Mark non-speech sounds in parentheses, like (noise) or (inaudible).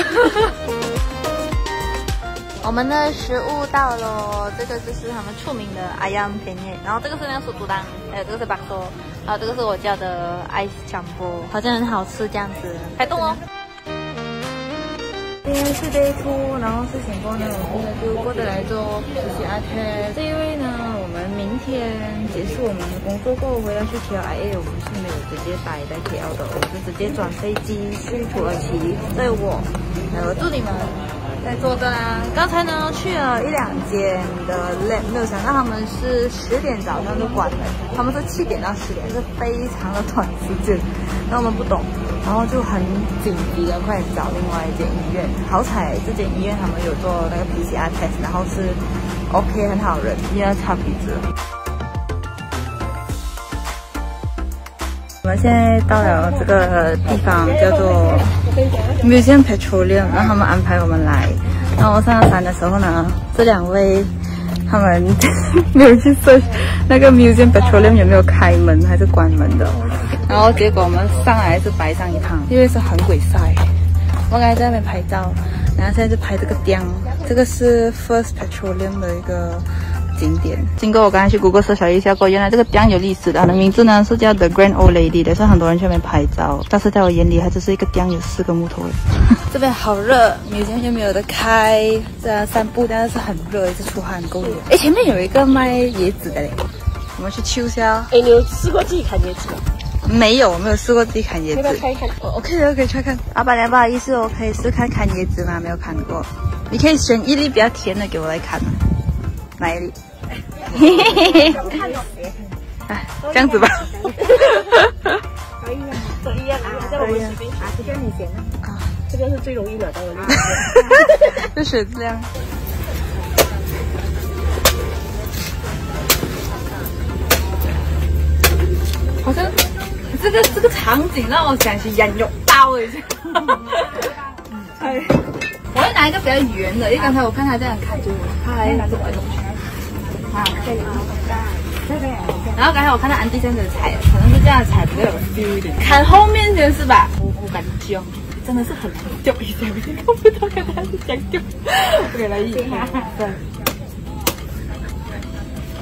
我们的食物到了，这个就是他们出名的 ayam penyet，然后这个是那个苏猪蛋，还有这个是 bakso，还有这个是我叫的 ice jumbo，好像很好吃这样子。开动哦！今天是 day two，然后事情过呢，我现在就过得来做实习阿贴。这一位呢，我们明天结束我们的工作过后回来去 KLIA，我们是没有直接待在 KL 的，我是直接转飞机去土耳其。所以我，还有祝你们。在做的啦，刚才呢去了一两间的 lab，没有想到他们是十点早上就关门，他们是七点到十点，是非常的短时间，那我们不懂，然后就很紧急的快找另外一间医院，好彩这间医院他们有做那个 PCR test，然后是 OK 很好人，医院擦鼻子。我们现在到了这个地方，叫做 Museum Petroleum，让他们安排我们来。然后上山的时候呢，这两位 (laughs) 他们没有去搜那个 Museum Petroleum 有没有开门还是关门的。然后结果我们上来是白上一趟，因为是很鬼晒。我刚才在那边拍照，然后现在就拍这个雕，这个是 First Petroleum 的一个。景点。经过我刚才去 Google 搜索一下过，原来这个店有历史的，它的名字呢是叫 The Grand Old Lady 的，是很多人去那边拍照。但是在我眼里，它只是一个店，有四个木头。(laughs) 这边好热，每天又没有得开，这样散步但是很热，一直出汗，够热。哎，前面有一个卖椰子的嘞，我们去秋下。哎，你有试过自己砍椰子吗？没有，我没有试过自己砍椰子。要不要看一看？我 OK 的，可以去看。老板娘，不好意思，我可以试看砍椰子吗？没有砍过。你可以选一粒比较甜的给我来砍。哪哪一粒嘿这样子吧。哈哈哈哈可以啊可以啊拿拿这个威士忌啊这个是最容易惹到的。蜜这水质量好像这个这个场景让我想起羊肉刀诶这样哈哈哈哈哈唉我要拿一个比较圆的因为刚才我看他这样看着我它还拿个玩偶然后刚才我看到安迪这样子踩，可能是这样踩比较有 feel 一点。看后面先是吧？我我感觉真的是很难掉一下，我不知道刚才是想掉。我给他一二三。